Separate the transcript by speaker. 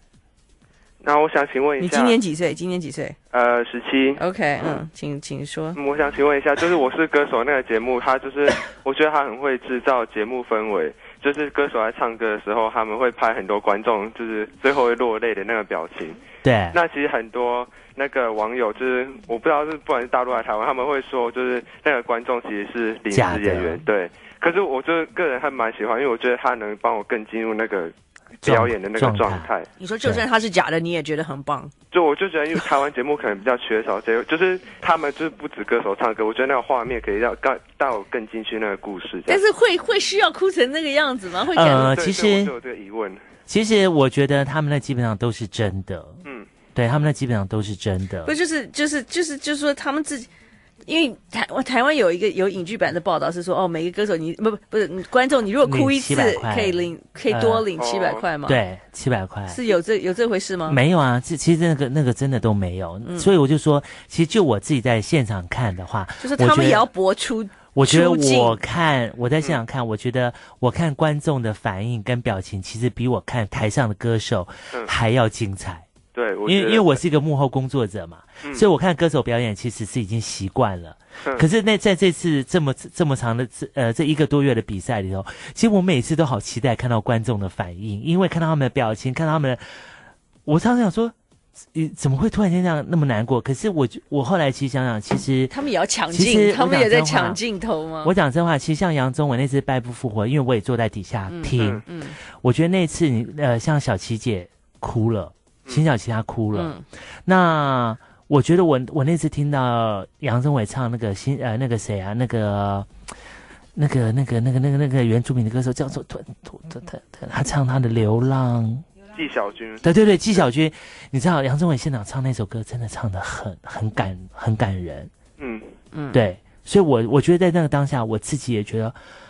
Speaker 1: 那我想请问一
Speaker 2: 你
Speaker 1: 下，
Speaker 2: 今年几岁？今年几岁
Speaker 1: 呃十七，
Speaker 2: ？OK，嗯，请请说。
Speaker 1: 嗯我想请问一下，就是《我是歌手》那个节目，它就是我觉得它很会制造节目氛围，就是歌手在唱歌的时候，他们会拍很多观众就是最后会落泪的那个表情。
Speaker 3: 对，
Speaker 1: 那其实很多那个网友就是我不知道是不管是大陆还是台湾，他们会说就是那个观众其实是临时
Speaker 3: 假的
Speaker 1: 演员，对。可是我就是个人还蛮喜欢，因为我觉得他能帮我更进入那个表演的那个状态。
Speaker 2: 你说就
Speaker 3: 算
Speaker 2: 他是假的，你也觉得很棒。
Speaker 1: 就我就觉得，因为台湾节目可能比较缺少这，就是他们就是不止歌手唱歌，我觉得那个画面可以让更带我更进去那个故事。这
Speaker 2: 但
Speaker 1: 样
Speaker 2: 是会会需要哭成那个样子吗？会感觉、
Speaker 3: 呃，
Speaker 1: 对
Speaker 3: 其
Speaker 1: 所以我
Speaker 3: 实
Speaker 1: 就有这个疑问，
Speaker 3: 其实我觉得他们那基本上都是真的，
Speaker 1: 嗯，
Speaker 3: 对他们那基本上都是真的
Speaker 2: 不，就是就是就是就是说他们自己。因为台我台湾有一个有影剧版的报道是说，哦，每个歌手你不不不是你观众，你如果哭一次
Speaker 3: 领700块
Speaker 2: 可以领可以多领
Speaker 1: 嗯
Speaker 2: 七百块吗？，
Speaker 3: 对，七百块。
Speaker 2: 是有这有这回事吗？
Speaker 3: 哎没有啊，这其实那个那个真的都没有，所以我就说，其实就我自己在现场看的话，
Speaker 2: 就是他
Speaker 3: 我觉
Speaker 2: 们
Speaker 3: 得
Speaker 2: 也要搏出
Speaker 3: 我觉得
Speaker 2: 出镜
Speaker 3: 我看我在现场
Speaker 1: 嗯
Speaker 3: 看，我觉得我看观众的反应跟表情，其实比我看台上的歌手
Speaker 1: 嗯
Speaker 3: 还要精彩。
Speaker 1: 对，我
Speaker 3: 因为
Speaker 1: 觉
Speaker 3: 因为
Speaker 1: 得
Speaker 3: 我嗯是一个幕后工作者嘛，
Speaker 1: 嗯
Speaker 3: 所以我看歌手表演其实是已经习惯了。
Speaker 1: 嗯
Speaker 3: 可是那在这次这么这么长的这呃这一个多月的比赛里头，其实我每次都好期待看到观众的反应，因为看到他们的表情，看到他们的，我常常想说，你怎么会突然间这样那么难过？可是我就我后来其实想想，其实
Speaker 2: 他们也要抢
Speaker 3: 其实
Speaker 2: 镜，他们也在
Speaker 3: 我讲真话
Speaker 2: 抢镜头吗？
Speaker 3: 我讲真话，其实像杨宗纬那次败不复活，因为我也坐在底下听，
Speaker 1: 嗯
Speaker 2: 嗯
Speaker 3: 我觉得那次你呃，像小琪姐哭了，秦小琪她哭了。
Speaker 2: 嗯，
Speaker 3: 那我觉得我我那次听到杨宗纬唱那个新呃那个谁啊那个。那个、那个、那个、那个、那个原住民的歌手叫做突突突突，他唱他的《流浪》，
Speaker 1: 纪晓君，
Speaker 3: 对对对，纪晓君，你知道杨宗纬现场唱那首歌，真的唱的很很感很感人。
Speaker 1: 嗯，
Speaker 3: 对，所以我我觉得在那个当下，我自己也觉得，